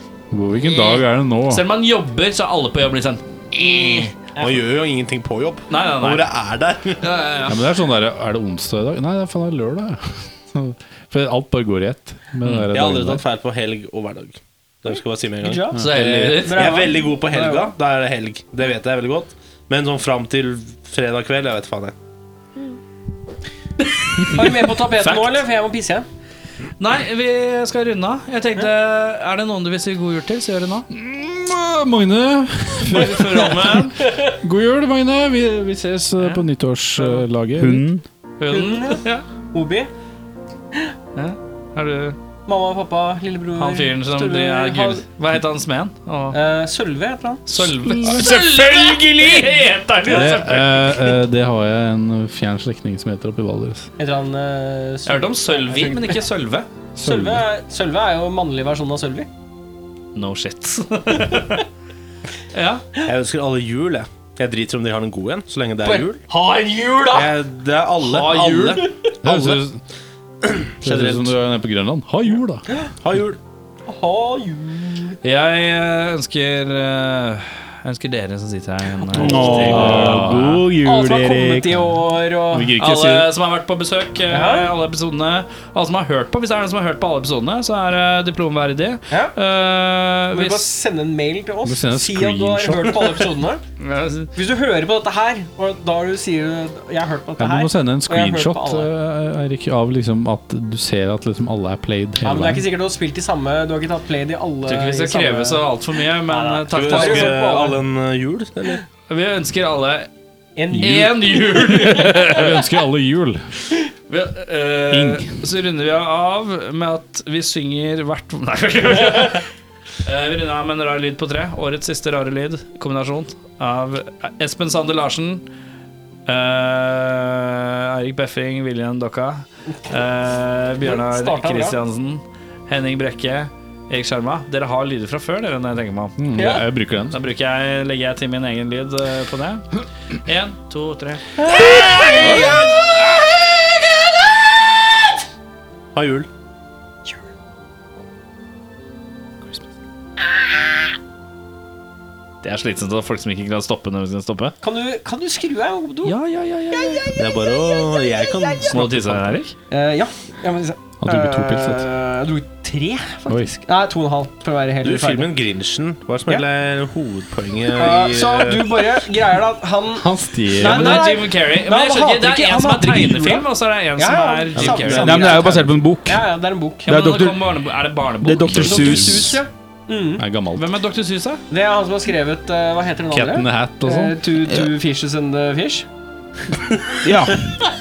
Hvor- Hvilken dag er det nå? Selv om man jobber, så er alle på jobb litt sånn eh. man gjør jo ingenting på jobb. Nei, nei, nei. Ordet er der. Ja, ja, ja. Ja, men det Er sånn der, er det onsdag i dag? Nei, det er faen det er lørdag. ja. For alt bare går i ett. Mm. med den der Jeg har aldri dagen der. tatt feil på helg og hverdag. Det skal jeg bare si med en Good gang. job. Så det er litt- Jeg er veldig god på helga. Da er det helg. Det vet jeg veldig godt. Men sånn fram til fredag kveld, jeg vet faen jeg. Har du mer på tapetet Fact. nå, eller? For jeg må pisse igjen. Nei, vi skal runde av. Jeg tenkte, Er det noen du vil si god jul til, så gjør det nå. Ah, Magne, Før rammen. god jul, Magne. Vi, vi ses eh, på nyttårslaget. Hunden. Hunden. Ja. Obi, Er du mamma og pappa, lillebror han fyren som store- driver er gull... han- Hva heter han smeden? Og Eh, Sølve, et eller annet. Sølve. Selvfølgelig heter Det, han det! eh, eh, det har jeg en fjern slektning som heter oppe i Valdres. Heter han eh, Jeg hørte Sølve? om Sølvi, men ikke Sølve. Sølve er, Sølve er jo mannlig versjon av Sølvi. No shit. ja. Jeg ønsker alle jul, jeg. Jeg driter om de har en god en, så lenge det er jul. Ha en jul, da! Jeg, det er alle. Ha jul. Alle. Det høres ut- det høres ut som du er nede på Grønland. Ha jul, da! Ha jul. Ha jul. Jeg eh, ønsker eh, Jeg ønsker dere som sitter her, en eh, god Alle som har kommet i år, og Alle som har vært på besøk, eh, alle episodene Alle som har hørt på, Hvis det er noen som har hørt på alle episodene, så er det diplomverdig. Ja. Eh, Vil du bare hvis, sende en mail til Du oss? sender en Si at du har screenshot. hørt på alle episodene. eh, Hvis du hører på dette her, og da du sier du 'jeg har hørt på Ja, dette du her' må sende og en jeg har hørt på screenshot alle. eh, Eirik, av liksom at du ser at liksom alle er played Ja, men hele Det er ikke veien. sikkert du har spilt de samme Du har ikke tatt played i alle tror ikke vi skal i samme- kreve så altfor mye, men eh, Skal takk til vi alle. ønske alle en eh, jul, eller? Vi ønsker alle En jul. én jul! Jeg ønsker alle jul. Vi, eh, så runder vi av med at vi synger hvert Nei. Eh, Vi runder av med en rar lyd på tre. Årets siste rare lyd. Kombinasjon av Espen Sander Larsen, eh, Eirik Beffing, William Dokka, eh, Bjørnar Starta bra. Kristiansen, Henning Brekke, Erik Skjerma. Dere har lyder fra før, dere, når jeg tenker meg om. Mm, Ja. Jeg bruker den. Da bruker jeg, legger jeg til min egen lyd eh, på det. Én, to, tre. Ha jul. Merry Christmas. Det er slitsomt at folk som ikke kan stoppe når de skal stoppe. Kan du, kan du skru av og gå på do? Ja, ja, ja, ja, ja. Det er bare å Jeg kan Må du tisse, Erik? Eh, ja. ja men, Han tok to pils. vet du. Jeg dro tre, faktisk. Oi. Nei, to og en halv. For å være helt Du, rettferdig. filmen Grinchen Hva er det som egentlig er hovedpoenget Eh, i så du bare greier da at han Han stjel Nei, Men det er Jim Carrey. Men han jeg skjønner ikke, hater Det ikke- han er en som er hater jula. tegnefilm, og så er det en Ja, som ja, er Jim samme- Carrey. samme. Nei, men Det er jo basert på en bok. Ja, ja, det er en bok. Ja, men Det er det Dr. kom barnebo- er det barnebok? Det er Dr. Sus, Sus. ja. er gammelt. Hvem er Dr. Sus, da? Det er han som har skrevet eh, Hva heter den Cat in andre? the Hat og Uh, sånn. two, two fishes and the fish. Ja.